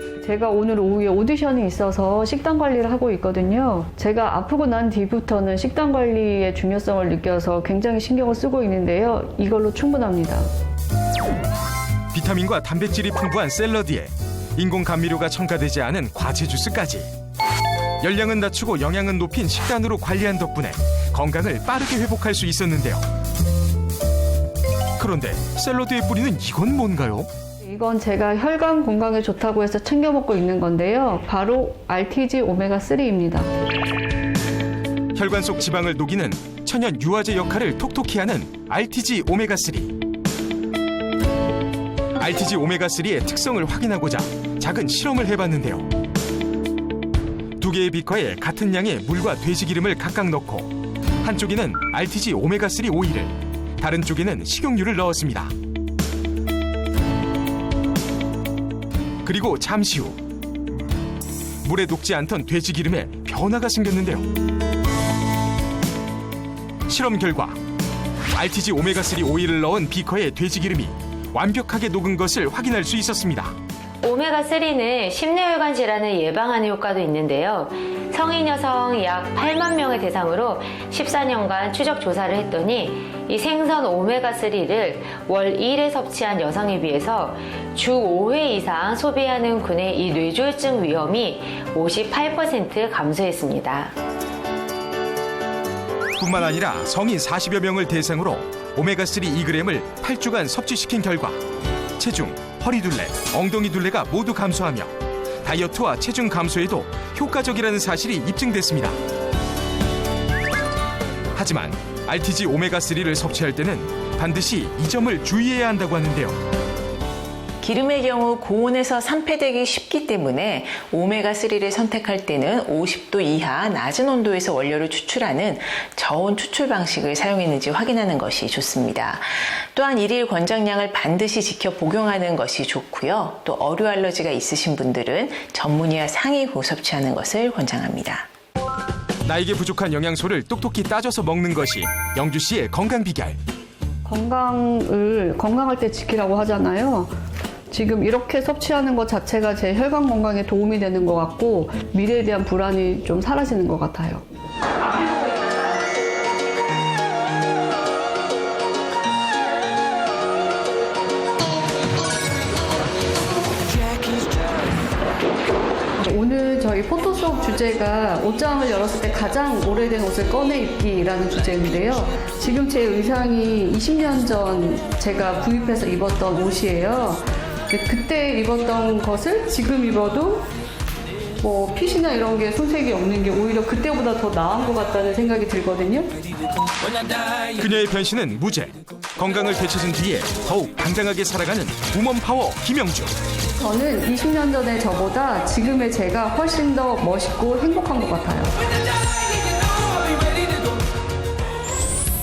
제가 오늘 오후에 오디션이 있어서 식단 관리를 하고 있거든요. 제가 아프고 난 뒤부터는 식단 관리의 중요성을 느껴서 굉장히 신경을 쓰고 있는데요. 이걸로 충분합니다. 비타민과 단백질이 풍부한 샐러드에 인공 감미료가 첨가되지 않은 과채 주스까지 열량은 낮추고 영양은 높인 식단으로 관리한 덕분에 건강을 빠르게 회복할 수 있었는데요. 그런데 샐러드에 뿌리는 이건 뭔가요? 이건 제가 혈관 건강에 좋다고 해서 챙겨 먹고 있는 건데요. 바로 RTG 오메가 3입니다. 혈관 속 지방을 녹이는 천연 유화제 역할을 톡톡히 하는 RTG 오메가 3. RTG 오메가 3의 특성을 확인하고자 작은 실험을 해봤는데요. 두 개의 비커에 같은 양의 물과 돼지 기름을 각각 넣고 한쪽에는 RTG 오메가 3 오일을 다른 쪽에는 식용유를 넣었습니다. 그리고 잠시 후 물에 녹지 않던 돼지 기름에 변화가 생겼는데요. 실험 결과 RTG 오메가3 오일을 넣은 비커에 돼지 기름이 완벽하게 녹은 것을 확인할 수 있었습니다. 오메가3는 심내혈관 질환을 예방하는 효과도 있는데요. 성인 여성 약 8만 명을 대상으로 14년간 추적 조사를 했더니 이 생선 오메가3를 월 1회 섭취한 여성에 비해서 주 5회 이상 소비하는 군의 이 뇌졸중 위험이 58% 감소했습니다. 뿐만 아니라 성인 40여 명을 대상으로 오메가3 2g을 8주간 섭취시킨 결과 체중, 허리둘레, 엉덩이 둘레가 모두 감소하며 다이어트와 체중 감소에도 효과적이라는 사실이 입증됐습니다. 하지만 RTG 오메가3를 섭취할 때는 반드시 이 점을 주의해야 한다고 하는데요. 기름의 경우 고온에서 산패되기 쉽기 때문에 오메가3를 선택할 때는 50도 이하 낮은 온도에서 원료를 추출하는 저온 추출 방식을 사용했는지 확인하는 것이 좋습니다. 또한 일일 권장량을 반드시 지켜 복용하는 것이 좋고요. 또 어류 알러지가 있으신 분들은 전문의와 상의 후 섭취하는 것을 권장합니다. 나에게 부족한 영양소를 똑똑히 따져서 먹는 것이 영주 씨의 건강 비결. 건강을 건강할 때 지키라고 하잖아요. 지금 이렇게 섭취하는 것 자체가 제 혈관 건강에 도움이 되는 것 같고 미래에 대한 불안이 좀 사라지는 것 같아요. 오늘 저희 포토 수업 주제가 옷장을 열었을 때 가장 오래된 옷을 꺼내 입기라는 주제인데요. 지금 제 의상이 20년 전 제가 구입해서 입었던 옷이에요. 근데 그때 입었던 것을 지금 입어도 뭐 핏이나 이런 게 손색이 없는 게 오히려 그때보다 더 나은 것 같다는 생각이 들거든요. 그녀의 변신은 무죄. 건강을 되찾은 뒤에 더욱 당당하게 살아가는 우먼 파워 김영주. 저는 20년 전의 저보다 지금의 제가 훨씬 더 멋있고 행복한 것 같아요.